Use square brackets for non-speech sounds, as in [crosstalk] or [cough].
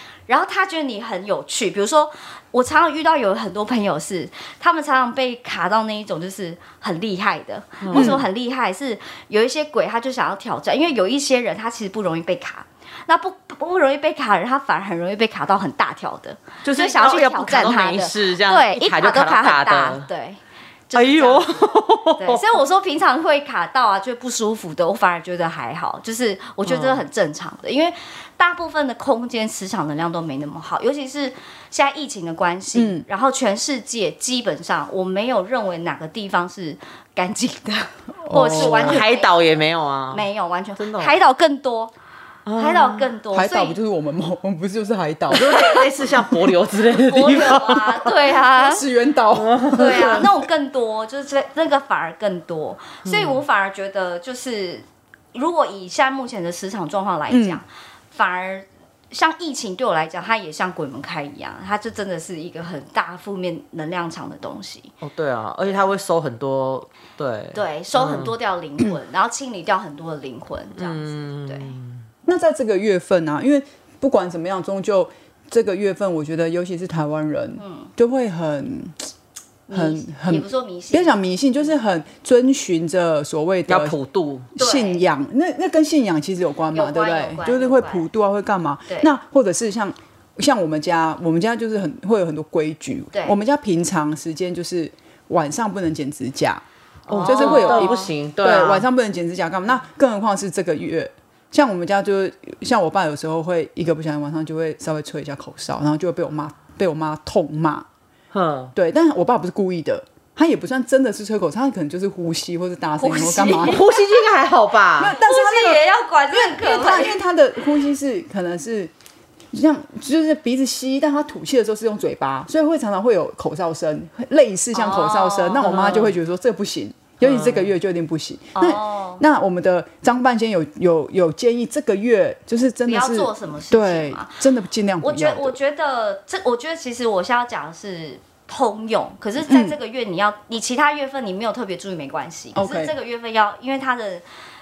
然后他觉得你很有趣，比如说我常常遇到有很多朋友是，他们常常被卡到那一种就是很厉害的。为什么很厉害？是有一些鬼他就想要挑战，因为有一些人他其实不容易被卡。那不不不容易被卡的人，他反而很容易被卡到很大条的，就是想要去要挑不卡战都他没的。事，这样对，一卡就都到很大大的，，对。就哎是这样呦， [laughs] 对，所以我说平常会卡到啊，就不舒服的，我反而觉得还好，就是我觉得嗯这很正常的，因为大部分的空间磁场能量都没那么好，尤其是现在疫情的关系，嗯然后全世界基本上我没有认为哪个地方是干净的， [laughs] 或者是完全哦海岛也没有啊，没有完全真的哦啊海岛更多，海岛更多，海哦所岛不以就是我们吗？ [laughs] 我们不是就是海岛？就是类似像柏流之类 [laughs] 的国地有方。 [laughs] 啊，对啊，石原岛， [laughs] 对啊，那种更多，就是这那个反而更多，嗯所以我反而觉得就是，如果以现在目前的市场状况来嗯讲，反而像疫情对我来讲，它也像鬼门开一样，它就真的是一个很大负面能量场的东西，哦，对啊，而且他会收很多，对，对，嗯收很多掉灵魂，然后清理掉很多的灵魂，这样子，对，那在这个月份啊，因为不管怎么样，终究这个月份，我觉得尤其是台湾人，嗯就会很很迷很也不说迷不信要，讲迷信，就是很遵循着所谓要的普渡，对信仰。那那跟信仰其实有关嘛，有关对不有对？关就是会普渡啊，会干嘛对？那或者是像像我们家，我们家就是很会有很多规矩。对我们家平常时间就是晚上不能剪指甲，哦就是会有一不行，对，啊晚上不能剪指甲干嘛？那更何况是这个月，像我们家就是像我爸有时候会一个不小心晚上就会稍微吹一下口哨，然后就会被我妈被我妈痛骂。哼，对，但是我爸不是故意的，他也不算真的是吹口哨，他可能就是呼吸或者大呼声或吸干嘛。 [laughs] 呼吸应该还好吧？但是呼吸他也要管，这很 [laughs] 那可个怕他，因为他的呼吸是可能是像就是鼻子吸，但他吐气的时候是用嘴巴，所以会常常会有口哨声，类似像口哨声。哦嗯那我妈就会觉得说这不行。尤其这个月就有点不行。哦那那我们的张半仙有有有建议，这个月就是真不的要是做什么事情对嘛，，真的尽量不我要觉的我觉得这，我觉得其实我现在要讲的是通用，可是在这个月你要，你其他月份你没有特别注意没关系，可 OK 是这个月份要，因为它的。